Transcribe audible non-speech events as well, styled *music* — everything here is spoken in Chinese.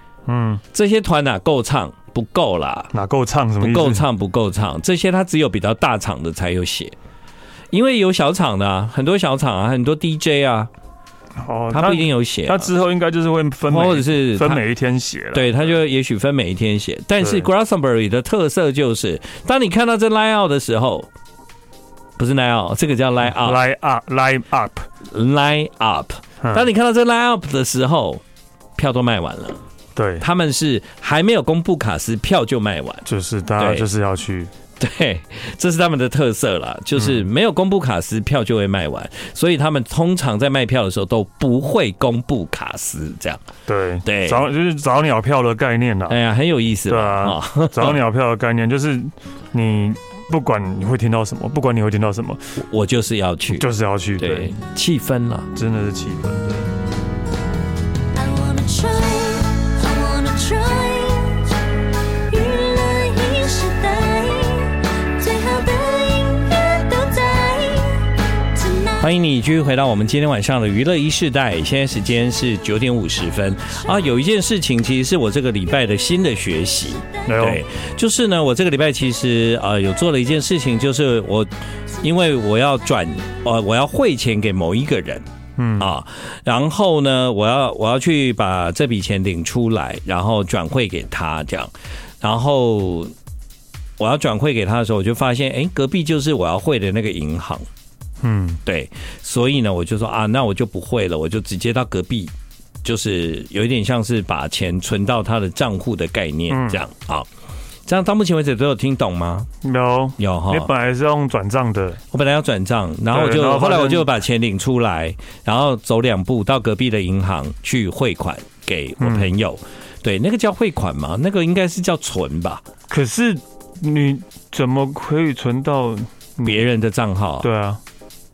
嗯，这些团哪够唱？不够啦，哪够唱什么不意思？够，唱不够唱，这些他只有比较大场的才有写，因为有小场的、啊，很多小场啊，很多 DJ 啊，哦，他不一定有写、啊他，之后应该就是会分每或者是分他每一天写了，对，他就也许分每一天写。但是对 Grassenberry 的特色就是，当你看到这 line out 的时候，不是 line out，这个叫 line out，line ，line up，line up， up。嗯当你看到这 line up 的时候，票都卖完了，对，他们是还没有公布卡司，票就卖完。 *laughs* 就是大家对就是要去，对，这是他们的特色啦，就是没有公布卡司，票就会卖完，嗯所以他们通常在卖票的时候都不会公布卡司，这样，对对早就是早鸟票的概念啦哎，呀，很有意思吧？对啊啊、哦，早鸟票的概念就是你不管你会听到什么，不管你会听到什么，我就是要去，就是要去，对对，，气氛啊啦。真的是气氛。 I wanna try, I wanna try，娱乐一时代，最好的音乐都在，欢迎你继续回到我们今天晚上的娱乐一世代，现在时间是九点五十分啊。有一件事情其实是我这个礼拜的新的学习，来哦对，就是呢，我这个礼拜其实呃有做了一件事情，就是我因为我要转呃我要汇钱给某一个人。嗯啊，然后呢，我要我要去把这笔钱领出来，然后转汇给他这样，然后我要转汇给他的时候，我就发现，哎，隔壁就是我要汇的那个银行，嗯，对，所以呢，我就说啊，那我就不会了，我就直接到隔壁，就是有一点像是把钱存到他的账户的概念嗯这样啊。这样到目前为止都有听懂吗？有有哈你，本来是要用转账的，我本来要转账，然后我对然就后发后现来我就把钱领出来，然后走两步到隔壁的银行去汇款给我朋友。嗯对，那个叫汇款吗？那个应该是叫存吧，可是你怎么可以存到？别人的账号啊。对啊，